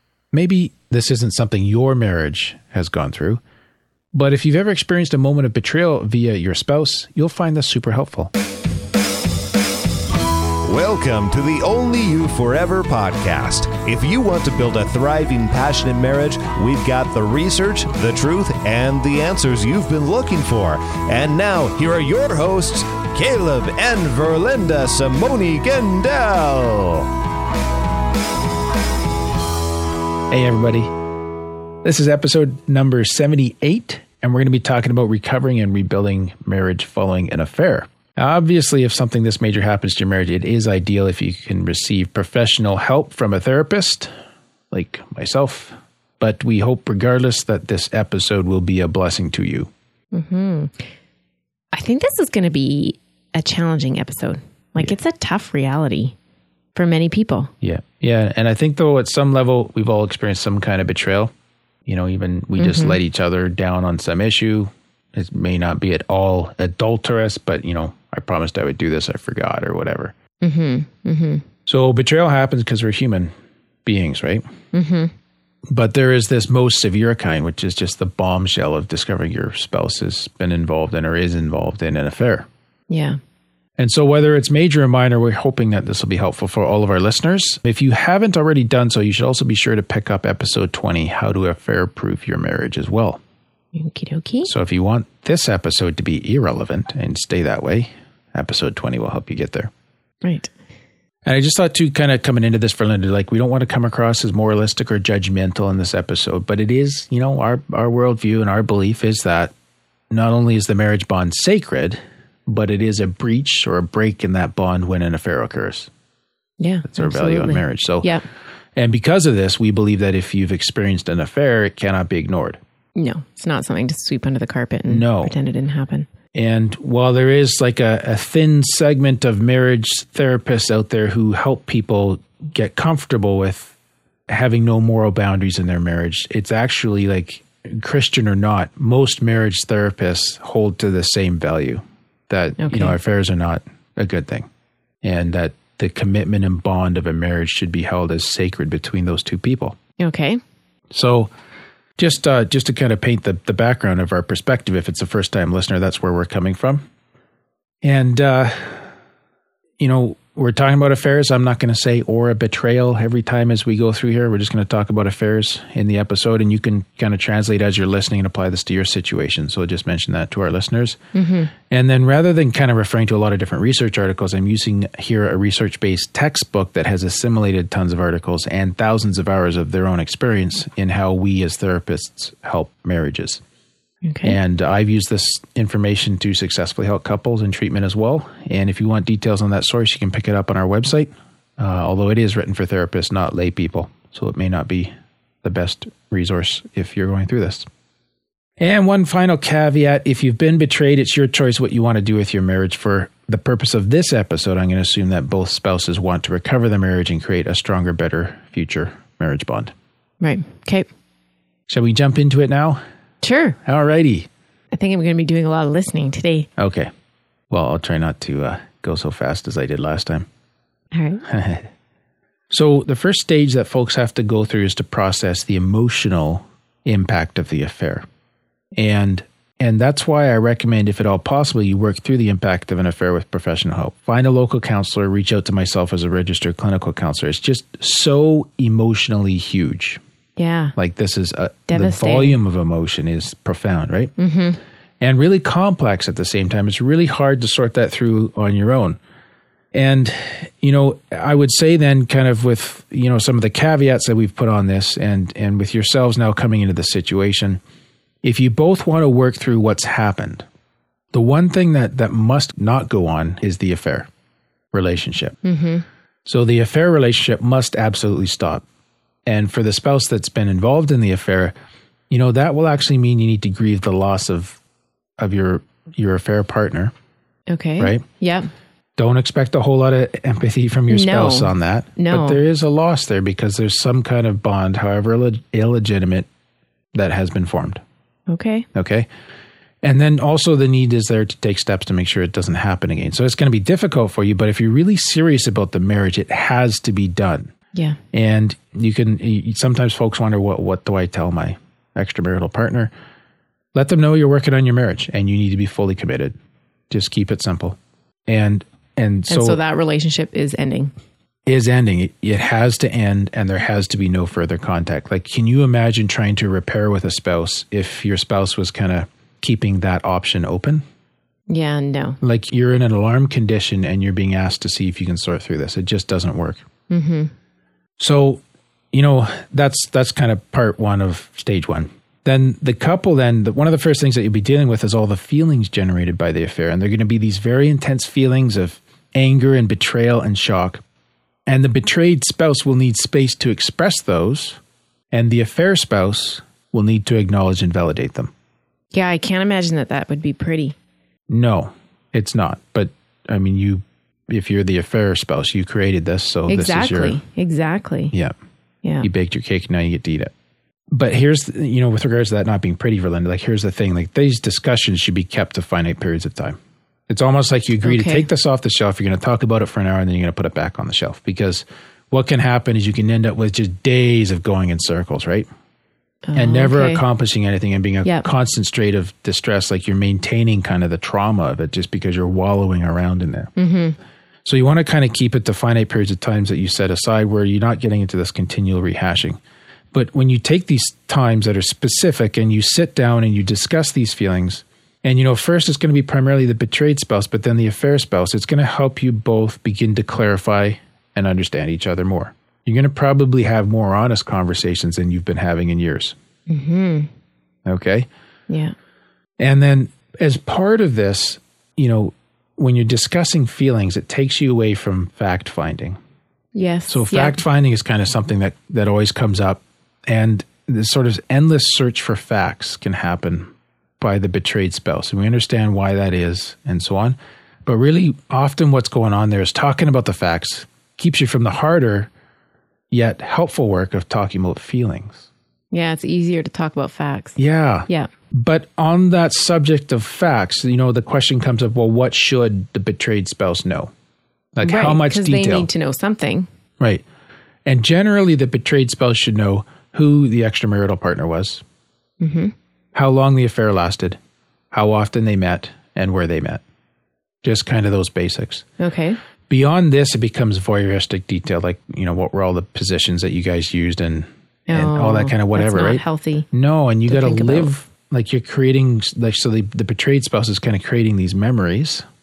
Maybe this isn't something your marriage has gone through, but if you've ever experienced a moment of betrayal via your spouse, you'll find this super helpful. Welcome to the Only You Forever podcast. If you want to build a thriving, passionate marriage, we've got the research, the truth, and the answers you've been looking for. And now, here are your hosts, Caleb and Verlinda Simone Gendel. Hey, everybody. This is episode number 78, and we're going to be talking about recovering and rebuilding marriage following an affair. Now, obviously, if something this major happens to your marriage, it is ideal if you can receive professional help from a therapist like myself. But we hope, regardless, that this episode will be a blessing to you. I think this is going to be a challenging episode. Like it's a tough reality for many people. Yeah. Yeah. And I think, though, at some level, we've all experienced some kind of betrayal. You know, even we just let each other down on some issue. It may not be at all adulterous, but, you know, I promised I would do this. I forgot or whatever. Mm-hmm. Mm-hmm. So betrayal happens because we're human beings, right? Mm-hmm. But there is this most severe kind, which is just the bombshell of discovering your spouse has been involved in or is involved in an affair. Yeah. And so, whether it's major or minor, we're hoping that this will be helpful for all of our listeners. If you haven't already done so, you should also be sure to pick up episode 20 How to Affair Proof Your Marriage as well. Okie dokie. So, if you want this episode to be irrelevant and stay that way, episode 20 will help you get there. Right. And I just thought, too, kind of coming into this for Linda, like we don't want to come across as moralistic or judgmental in this episode, but it is, you know, our, our worldview and our belief is that not only is the marriage bond sacred, but it is a breach or a break in that bond when an affair occurs. Yeah. It's our value on absolutely. marriage. So, Yeah. and because of this, we believe that if you've experienced an affair, it cannot be ignored. No, it's not something to sweep under the carpet and No. pretend it didn't happen. And while there is like a, a thin segment of marriage therapists out there who help people get comfortable with having no moral boundaries in their marriage, it's actually like Christian or not, most marriage therapists hold to the same value that Okay. you know affairs are not a good thing, and that the commitment and bond of a marriage should be held as sacred between those two people. Okay. So, just uh, just to kind of paint the the background of our perspective, if it's a first time listener, that's where we're coming from. And uh, you know, we're talking about affairs. I'm not going to say or a betrayal every time as we go through here. We're just going to talk about affairs in the episode, and you can kind of translate as you're listening and apply this to your situation. So, just mention that to our listeners. And then rather than kind of referring to a lot of different research articles, I'm using here a research based textbook that has assimilated tons of articles and thousands of hours of their own experience in how we as therapists help marriages. Okay. And I've used this information to successfully help couples in treatment as well. And if you want details on that source, you can pick it up on our website, uh, although it is written for therapists, not lay people. So it may not be the best resource if you're going through this. And one final caveat if you've been betrayed, it's your choice what you want to do with your marriage. For the purpose of this episode, I'm going to assume that both spouses want to recover the marriage and create a stronger, better future marriage bond. right. Okay. Shall we jump into it now? Sure. Alrighty. I think I'm going to be doing a lot of listening today. Okay. Well, I'll try not to uh, go so fast as I did last time. All right. So, the first stage that folks have to go through is to process the emotional impact of the affair. And and that's why I recommend if at all possible you work through the impact of an affair with professional help. Find a local counselor, reach out to myself as a registered clinical counselor. It's just so emotionally huge. Yeah. Like this is a, the Devastating. volume of emotion is profound, right? Mm-hmm. And really complex at the same time. It's really hard to sort that through on your own. And you know, I would say then, kind of with you know some of the caveats that we've put on this, and and with yourselves now coming into the situation, if you both want to work through what's happened, the one thing that that must not go on is the affair relationship. Mm-hmm. So the affair relationship must absolutely stop. And for the spouse that's been involved in the affair, you know, that will actually mean you need to grieve the loss of of your your affair partner. Okay. Right. Yep. Don't expect a whole lot of empathy from your No. spouse on that. No. But there is a loss there because there's some kind of bond, however illeg- illegitimate, that has been formed. Okay. Okay. And then also the need is there to take steps to make sure it doesn't happen again. So it's going to be difficult for you, but if you're really serious about the marriage, it has to be done. Yeah. And you can you- sometimes folks wonder what what do I tell my extramarital partner? Let them know you're working on your marriage and you need to be fully committed. Just keep it simple. And and so, and so that relationship is ending. is ending. It, it has to end, and there has to be no further contact. Like, can you imagine trying to repair with a spouse if your spouse was kind of keeping that option open? Yeah, no. Like, you're in an alarm condition and you're being asked to see if you can sort through this. It just doesn't work. Mm-hmm. So, you know, that's that's kind of part one of stage one. Then the couple, then the, one of the first things that you'll be dealing with is all the feelings generated by the affair, and they're going to be these very intense feelings of anger and betrayal and shock. And the betrayed spouse will need space to express those, and the affair spouse will need to acknowledge and validate them. Yeah, I can't imagine that that would be pretty. No, it's not. But I mean, you, if you're the affair spouse, you created this, so Oh, this is exactly. your exactly. yeah. Yeah. You baked your cake, now you get to eat it. But here's the- you know, with regards to that not being pretty, Verlinda, like here's the thing: like these discussions should be kept to finite periods of time. It's almost like you agree to Okay. take this off the shelf. You're going to talk about it for an hour, and then you're going to put it back on the shelf because what can happen is you can end up with just days of going in circles, right? and never Oh, okay. accomplishing anything and being a Yep. constant state of distress like you're maintaining kind of the trauma of it just because you're wallowing around in there mm-hmm. so you want to kind of keep it to finite periods of times that you set aside where you're not getting into this continual rehashing but when you take these times that are specific and you sit down and you discuss these feelings and you know first it's going to be primarily the betrayed spouse but then the affair spouse it's going to help you both begin to clarify and understand each other more you're going to probably have more honest conversations than you've been having in years Okay. yeah. And then as part of this, you know, when you're discussing feelings, it takes you away from fact finding. Yes. So fact finding is kind of something that that always comes up and this sort of endless search for facts can happen by the betrayed spouse. And we understand why that is and so on. But really often what's going on there is talking about the facts keeps you from the harder yet helpful work of talking about feelings. Yeah, it's easier to talk about facts. Yeah. Yeah. But on that subject of facts, you know, the question comes up well, what should the betrayed spouse know? Like, how Right, much 'cause detail? They need to know something. right. And generally, the betrayed spouse should know who the extramarital partner was, Mm-hmm. how long the affair lasted, how often they met, and where they met. Just kind of those basics Okay. beyond this it becomes voyeuristic detail like you know what were all the positions that you guys used and and No, all that kind of whatever Oh, that's not right healthy. no and you got to think about. live like you're creating like so the, the betrayed spouse is kind of creating these memories